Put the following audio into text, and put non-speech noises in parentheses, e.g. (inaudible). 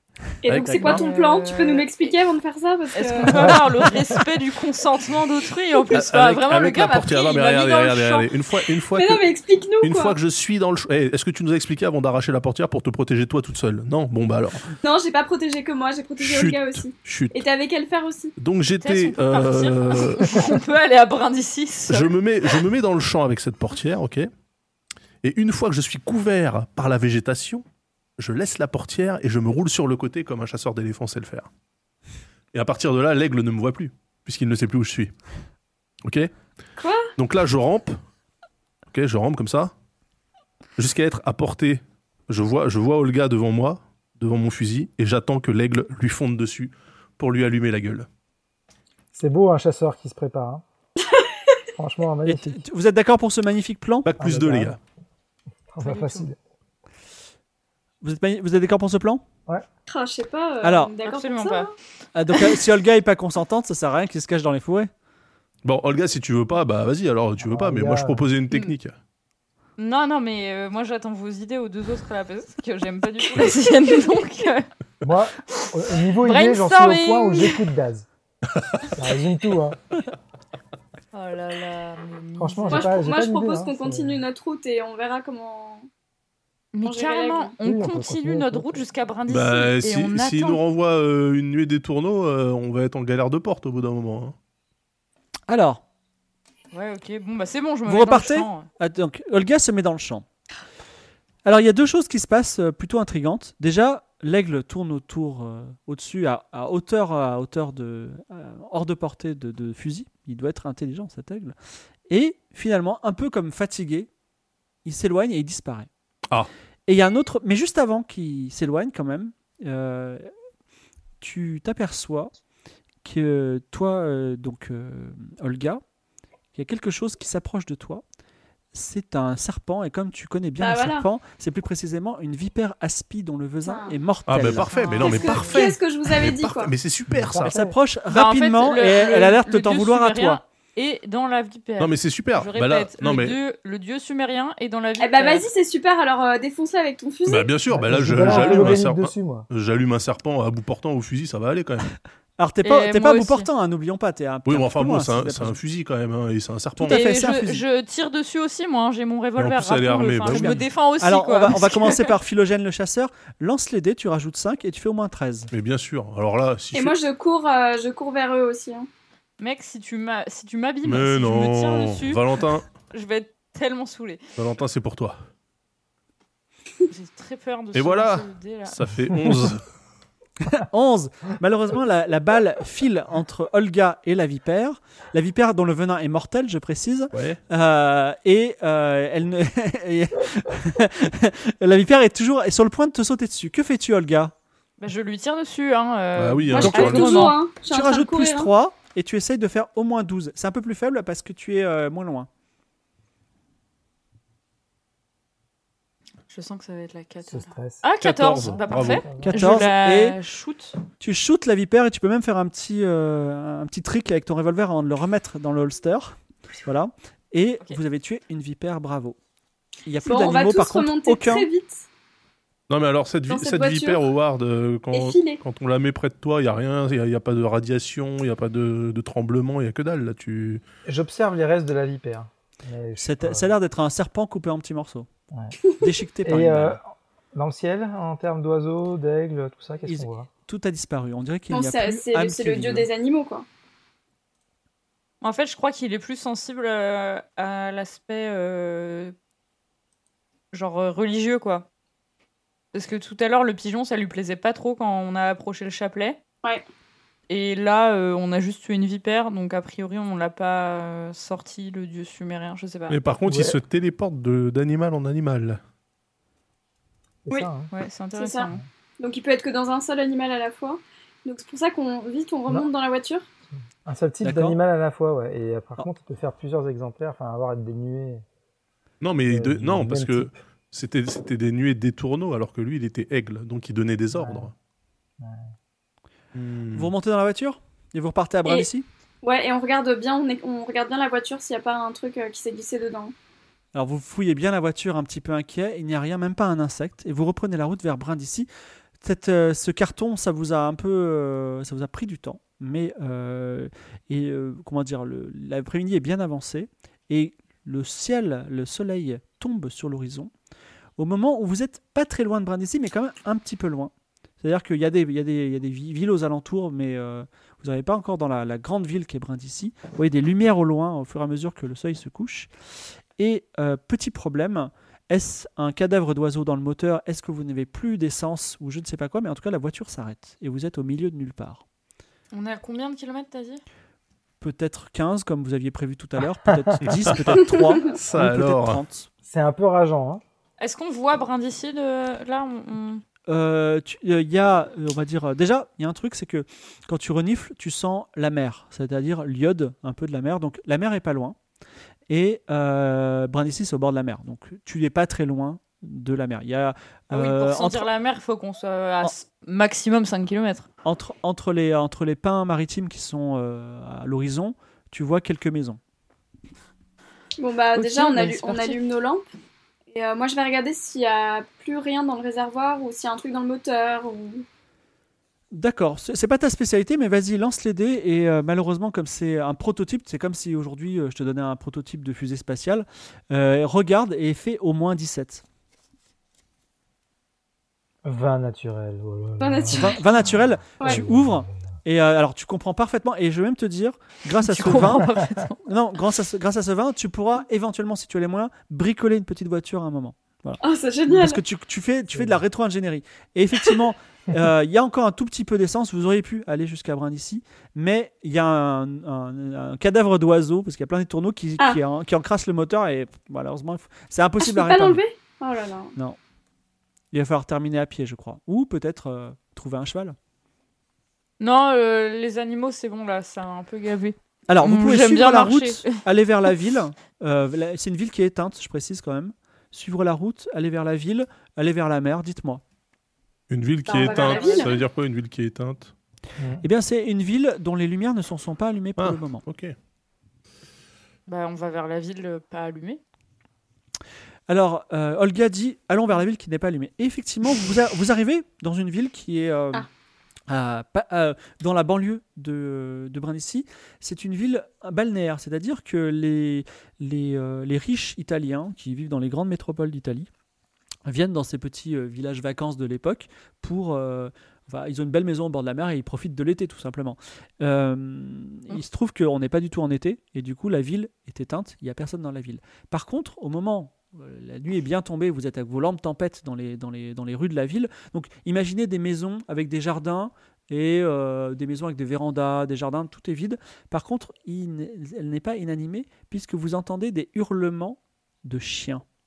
donc la c'est quoi main. ton plan Tu peux nous m'expliquer avant de faire ça parce (laughs) Est-ce (laughs) qu'on que peut avoir le respect du consentement d'autrui en plus A- Enfin, avec- Vraiment, le avec gars bah, la m'a pris, portière. Non, il mais m'a mis regardez, dans regardez, le champ. regardez. Une fois, une fois Mais que, non mais explique-nous une quoi. fois que je suis dans le champ. Eh, Est-ce que tu nous as expliqué avant d'arracher la portière pour te protéger toi toute seule Non Bon, bah alors. Non, j'ai pas protégé que moi, j'ai protégé Chut. Olga aussi. Chut. Et t'avais qu'à le faire aussi. Donc j'étais. Peut-être on peut euh, On peut aller à Brindisi. seul. je, me mets, je me mets dans le champ avec cette portière, ok Et une fois que je suis couvert par la végétation, je laisse la portière et je me roule sur le côté comme un chasseur d'éléphants sait le faire. Et à partir de là, l'aigle ne me voit plus. puisqu'il ne sait plus où je suis. Ok Quoi Donc là, je rampe. Ok, je rampe comme ça. Jusqu'à être à portée. Je vois, je vois Olga devant moi, devant mon fusil, et j'attends que l'aigle lui fonde dessus pour lui allumer la gueule. C'est beau un chasseur qui se prépare. (laughs) hein. Franchement, Et t- magnifique. t- vous êtes d'accord pour ce magnifique plan Bac plus bah, 2, les bah. gars. Ah, Pas du facile. vous êtes, mani- vous êtes d'accord pour ce plan Ah, je sais pas. euh, Alors. on est d'accord Absolument pour ça, pas. hein Ah, Donc euh, si Olga est pas consentante, ça sert à rien qu'il se cache dans les fourrés. Bon, Olga, si tu veux pas, bah vas-y, alors tu veux pas, mais Olga. moi je proposais une technique. Mm. Non, non, mais euh, moi j'attends vos idées aux deux autres là, parce que j'aime pas du tout les siennes, (laughs) donc euh, Moi, au au niveau idée, j'en suis au point où Brainstorming. j'écoute Daz. Ça résume tout. Hein. Oh là là. mais- Franchement, Moi, j'ai pas- je, j'ai moi, pas je d'idée, propose hein, qu'on c'est- continue notre route et on verra comment. mais Changer carrément, les règles. on Oui, on peut continue continuer, notre on peut route jusqu'à Brindisi Bah, et si, on s'il attend. nous renvoie euh, une nuée des tourneaux, euh, on va être en galère de porte au bout d'un moment. hein. Alors, Ouais, ok. Bon, bah c'est bon, je me Vous mets dans le repartez champ. ah, donc, Olga se met dans le champ. Alors il y a deux choses qui se passent euh, plutôt intrigantes. Déjà, l'aigle tourne autour, euh, au-dessus, à, à hauteur, à hauteur de, euh, hors de portée de, de fusil. Il doit être intelligent cet aigle. Et finalement, un peu comme fatigué, il s'éloigne et il disparaît. Ah. Et il y a un autre, mais juste avant qu'il s'éloigne quand même, euh, tu t'aperçois que toi, euh, donc euh, Olga, il y a quelque chose qui s'approche de toi. C'est un serpent, et comme tu connais bien Bah le voilà. serpent, c'est plus précisément une vipère aspie dont le vesin Ah. est mortel. Ah, bah parfait, mais non, mais Qu'est-ce que- parfait. Qu'est-ce que je vous avais dit, Parfait, quoi Mais c'est super ça. Elle s'approche Bah, en fait, rapidement le- et elle, le- elle a l'air de le t'en dieu vouloir à toi. sumérien est dans la vipère. Non, mais c'est super. Je bah, répète, là, non, le, mais. dieu, le dieu sumérien est dans la vipère. Eh bah, vas-y, c'est super, alors euh, défonce-la avec ton fusil. Bah, bien sûr, bah, là, Je je- suis pas j'allume l'organique un, serpent- dessus, moi. j'allume un serpent à bout portant au fusil, ça va aller quand même. Alors Ah, t'es pas, Et t'es pas moi à bout aussi. portant, hein, n'oublions pas, t'es un Oui, t'es un mais petit enfin peu bon, loin, c'est si un, t'as c'est un pas- fusil quand même, hein, et c'est un serpent. Tout à Et fait, c'est un je, fusil. je tire dessus aussi, moi. hein, J'ai mon revolver. plus, elle rappelons-le, est armée, enfin, bah je oui. me défends aussi. Alors quoi, on va, on parce va (laughs) que- commencer par Philogène le chasseur. Lance les dés, tu rajoutes 5 et tu fais au moins 13. Mais bien sûr. Alors là, si Et je- moi, je cours, euh, je cours vers eux aussi. hein. Mec, si tu m'as- si tu m'abîmes, Mais si tu me tires non, dessus, Valentin, je vais être tellement saoulée. Valentin, c'est (laughs) pour toi. J'ai très peur de ce Et voilà. lancer de dés, là. Ça fait 11. 11. Malheureusement, la, la balle file entre Olga et la vipère. La vipère dont le venin est mortel, je précise. Ouais. Euh, et euh, elle ne... (laughs) et- la vipère est toujours est sur le point de te sauter dessus. Que fais-tu, Olga Bah, je lui tire dessus. Hein, euh, Bah oui, Moi, hein, je tu cours rajoutes- toujours. Hein. Je Tu suis en train de rajoutes plus courir, hein. 3 et tu essayes de faire au moins 12. C'est un peu plus faible parce que tu es euh, moins loin. Je sens que ça va être la 4. Ce stress. Ah, 14. 14, Bah, bravo. parfait. Je 14 et... la shoot. Tu shootes la vipère et tu peux même faire un petit, euh, un petit trick avec ton revolver avant de le remettre dans le holster. Voilà. Et Ok. vous avez tué une vipère, bravo. Il n'y a plus Bon, on va d'animaux, tous par contre, remonter aucun. très vite Non, mais alors, cette, vi- Dans cette cette voiture. vipère, Howard, euh, et quand, filer. quand on la met près de toi, il n'y a rien, il n'y a, y a pas de radiation, il n'y a pas de, de tremblement, il n'y a que dalle. Là, tu... J'observe les restes de la vipère. Mais je sais C'est- pas. Ça a l'air d'être un serpent coupé en petits morceaux. (laughs) Ouais. (laughs) Déchiqueté par Et une euh, balle. dans le ciel, en termes d'oiseaux, d'aigles, tout ça, qu'est-ce Ils- qu'on voit Tout a disparu. On dirait qu'il Non, n'y a C'est plus c'est- âme c'est qui le vive. dieu des animaux, quoi. En fait, je crois qu'il est plus sensible euh, à l'aspect euh, genre euh, religieux, quoi. Parce que tout à l'heure, le pigeon, ça lui plaisait pas trop quand on a approché le chapelet. Ouais. Et là, euh, on a juste tué une vipère, donc a priori, on l'a pas euh, sorti, le dieu sumérien, je sais Ah, pas. Mais par contre, il Ouais. se téléporte de- d'animal en animal. C'est Oui. ça, hein Ouais, c'est C'est ça. intéressant. hein. Donc, il peut être que dans un seul animal à la fois. Donc, c'est pour ça qu'on vite, on remonte dans la voiture. Un seul type D'accord. d'animal à la fois, ouais. Et euh, par Ah. contre, il peut faire plusieurs exemplaires, enfin avoir des nuées. Non, mais euh, de- du non même parce que type. c'était c'était des nuées des tourneaux, alors que lui, il était aigle, donc il donnait des ordres. Hmm. Vous remontez dans la voiture et vous repartez à Brindisi Ouais, et on regarde bien, on, est- on regarde bien la voiture s'il n'y a pas un truc euh, qui s'est glissé dedans. Alors vous fouillez bien la voiture un petit peu inquiet, il n'y a rien, même pas un insecte, et vous reprenez la route vers Brindisi. Cette, euh, ce carton, ça vous a un peu, euh, ça vous a pris du temps, mais euh, et euh, comment dire, le- l'après-midi est bien avancé et le ciel, le soleil tombe sur l'horizon. Au moment où vous êtes pas très loin de Brindisi, mais quand même un petit peu loin. C'est-à-dire qu'il y a des, il y a des, il y a des vi- villes aux alentours, mais euh, vous n'arrivez pas encore dans la, la grande ville qui est Brindisi. Vous voyez des lumières au loin au fur et à mesure que le soleil se couche. Et euh, petit problème, est-ce un cadavre d'oiseau dans le moteur Est-ce que vous n'avez plus d'essence ou je ne sais pas quoi Mais en tout cas, la voiture s'arrête et vous êtes au milieu de nulle part. On est à combien de kilomètres, t'as dit peut-être 15 comme vous aviez prévu tout à l'heure, peut-être 10, peut-être 3, Ça ou peut-être alors. 30. C'est un peu rageant. Hein. Est-ce qu'on voit Brindisi de... là on- on- Euh, tu- euh, Il y a, euh, on va dire, euh, déjà, il y a un truc, c'est que quand tu renifles, tu sens la mer, c'est-à-dire l'iode un peu de la mer. Donc la mer est pas loin. Et euh, Brindisi, c'est au bord de la mer. Donc tu n'es pas très loin de la mer. Il y a, Ah oui, euh, Pour sentir entre- la mer, il faut qu'on soit à En- s- maximum 5 km. entre, entre, les, entre les pins maritimes qui sont euh, à l'horizon, tu vois quelques maisons. Bon, bah, Ok, déjà, on, bah, allu- c'est on parti. allume nos lampes. Et euh, moi, je vais regarder s'il n'y a plus rien dans le réservoir ou s'il y a un truc dans le moteur. Ou... D'accord, c'est c'est pas ta spécialité, mais vas-y, lance les dés. Et euh, malheureusement, comme c'est un prototype, c'est comme si aujourd'hui euh, je te donnais un prototype de fusée spatiale. euh, regarde et fais au moins 17. Vin naturel. oh là là. Vin naturel. 20, naturel, Ouais. tu ouvres. Et euh, alors, tu comprends parfaitement. Et je vais même te dire, grâce à Tu ce comprends vin, parfaitement. non, grâce à ce, grâce à ce vin, tu pourras éventuellement, si tu as les moyens, bricoler une petite voiture à un moment. Oh, c'est génial! Parce que tu, tu fais, tu fais de la rétro-ingénierie. Et (laughs) effectivement, euh, il y a encore un tout petit peu d'essence. Vous auriez pu aller jusqu'à Brindisi. Mais il y a un, un- un cadavre d'oiseau, parce qu'il y a plein de tourneaux qui, Ah. qui, en- qui encrassent le moteur. Et malheureusement, il faut- c'est Ah, je peux impossible à pas réparer. l'enlever? Oh là là. Il va falloir terminer à pied, je crois. Ou peut-être euh, trouver un cheval. Non, euh, les animaux, c'est bon là, ça a un peu gavé. Alors, Mmh, vous Mm, pouvez j'aime suivre bien la marcher. (laughs) route, aller vers la ville. Euh, la- c'est une ville qui est éteinte, je précise quand même. Suivre la route, aller vers la ville, aller vers la mer, dites-moi. Une ville qui Bah, est on va vers la éteinte, ville. ça veut dire quoi une ville qui est éteinte Eh bien, c'est une ville dont les lumières ne s'en sont pas allumées pour Ah. le moment. Ok. Bah, on va vers la ville euh, pas allumée. Alors, euh, Olga dit Allons vers la ville qui n'est pas allumée. Et effectivement, vous, a- vous arrivez dans une ville qui est euh, à Pa- euh, dans la banlieue de, de Brindisi. C'est une ville balnéaire, c'est-à-dire que les, les, euh, les riches italiens qui vivent dans les grandes métropoles d'Italie viennent dans ces petits euh, villages vacances de l'époque pour. euh, enfin, ils ont une belle maison au bord de la mer et ils profitent de l'été tout simplement. Euh, Il se trouve qu'on n'est pas du tout en été et du coup la ville est éteinte, il n'y a personne dans la ville. Par contre, au moment euh, la nuit est bien tombée, vous êtes avec vos lampes tempêtes dans les, dans les, dans les rues de la ville. Donc imaginez des maisons avec des jardins et euh, des maisons avec des vérandas, des jardins, tout est vide. Par contre, il n- elle n'est pas inanimée puisque vous entendez des hurlements de chiens.